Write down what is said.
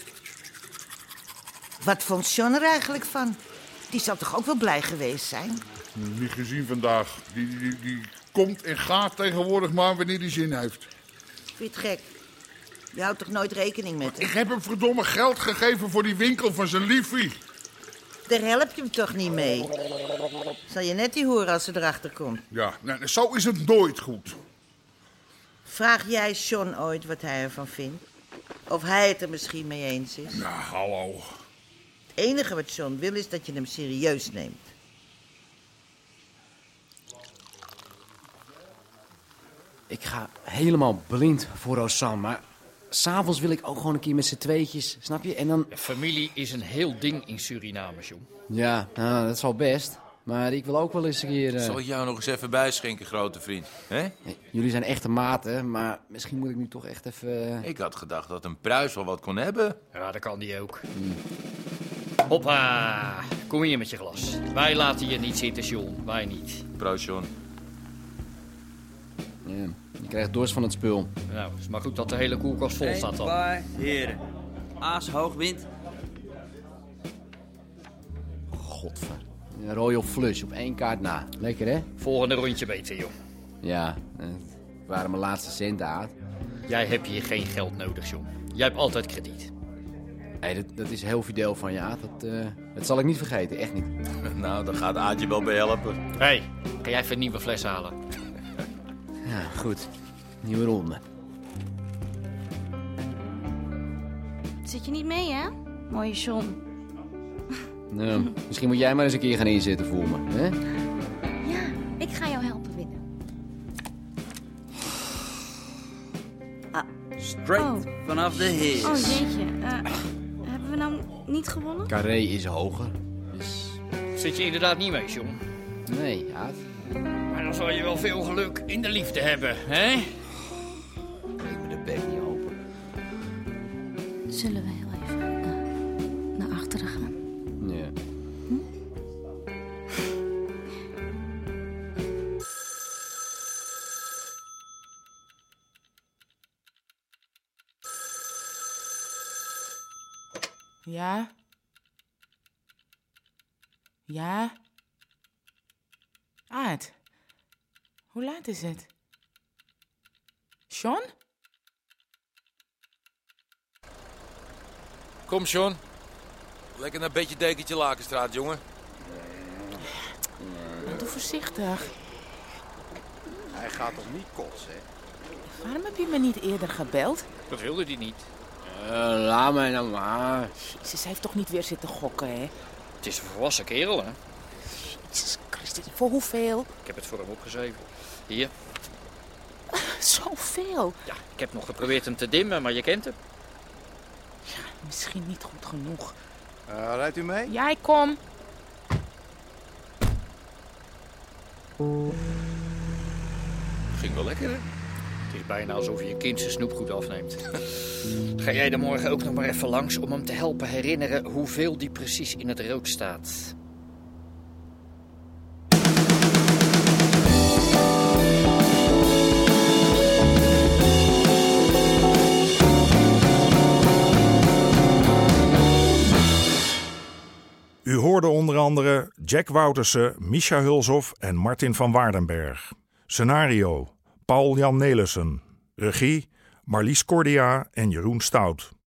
Wat vond John er eigenlijk van? Die zal toch ook wel blij geweest zijn? Niet gezien vandaag. Die, die, die, die komt en gaat tegenwoordig maar wanneer hij zin heeft. Vind je het gek? Je houdt toch nooit rekening met Ik hem? heb hem verdomme geld gegeven voor die winkel van zijn liefie. Daar help je hem toch niet mee? Zal je net die horen als ze erachter komt? Ja, nou, zo is het nooit goed. Vraag jij John ooit wat hij ervan vindt? Of hij het er misschien mee eens is? Nou, hallo. Het enige wat John wil is dat je hem serieus neemt. Ik ga helemaal blind voor Rosanne, maar... S'avonds wil ik ook gewoon een keer met z'n tweetjes, snap je? En dan... Familie is een heel ding in Suriname, jong. Ja, nou, dat is wel best. Maar ik wil ook wel eens een keer... eh, Zal ik jou nog eens even bijschenken, grote vriend? hè? Jullie zijn echte maten, maar misschien moet ik nu toch echt even... eh, Ik had gedacht dat een pruis wel wat kon hebben. Ja, dat kan die ook. Hoppa, kom hier met je glas. Wij laten je niet zitten, John. Wij niet. Proost, John. ja, je krijgt dorst van het spul. Nou, het is maar goed dat de hele koelkast vol staat dan. Bij heren. Aas hoogwind. Godver. Een Royal Flush op één kaart na. Lekker, hè? Volgende rondje beter, joh. Ja, eh, het waren mijn laatste centen, Aad. Jij hebt hier geen geld nodig, John. Jij hebt altijd krediet. Hey, dat, dat is heel fideel van je, Aad. Dat, eh, dat zal ik niet vergeten, echt niet. Nou, dan gaat Aadje wel bij helpen. Hé, hey, kan jij even een nieuwe fles halen? Ja, goed. Nieuwe ronde. Zit je niet mee, hè? Mooie John. Nou, misschien moet jij maar eens een keer gaan inzitten voor me, hè? Ja, ik ga jou helpen winnen. Straight vanaf de heers. Ah. Oh jeetje, eh, hebben we nou niet gewonnen? Carré is hoger. Zit je inderdaad niet mee, John? Nee, Aad. Maar dan zal je wel veel geluk in de liefde hebben, hè? Zullen we heel even eh, naar achteren gaan? Ja. Ja? Ja? Aad, hoe laat is het? Sean? Kom, John. Lekker naar bedje dekentje Lakenstraat, jongen. Doe voorzichtig. Hij gaat toch niet kotsen, hè? Waarom heb je me niet eerder gebeld? Dat wilde hij niet. Eh, laat mij nou maar. Jezus, hij heeft toch niet weer zitten gokken, hè? Het is een volwassen kerel, hè? Jezus Christus, voor hoeveel? Ik heb het voor hem opgeschreven. Hier, Zoveel. ja, ik heb nog geprobeerd hem te dimmen, maar je kent hem. Misschien niet goed genoeg. Eh, rijdt u mee? Jij kom. Ging wel lekker, hè? Het is bijna alsof je je kind zijn snoepgoed afneemt. Ga jij er morgen ook nog maar even langs om hem te helpen herinneren hoeveel die precies in het rood staat? U hoorde onder andere Jack Woutersen, Misha Hulshoff en Martin van Waardenberg. Scenario: Paul-Jan Nelissen. Regie: Marlies Cordia en Jeroen Stout.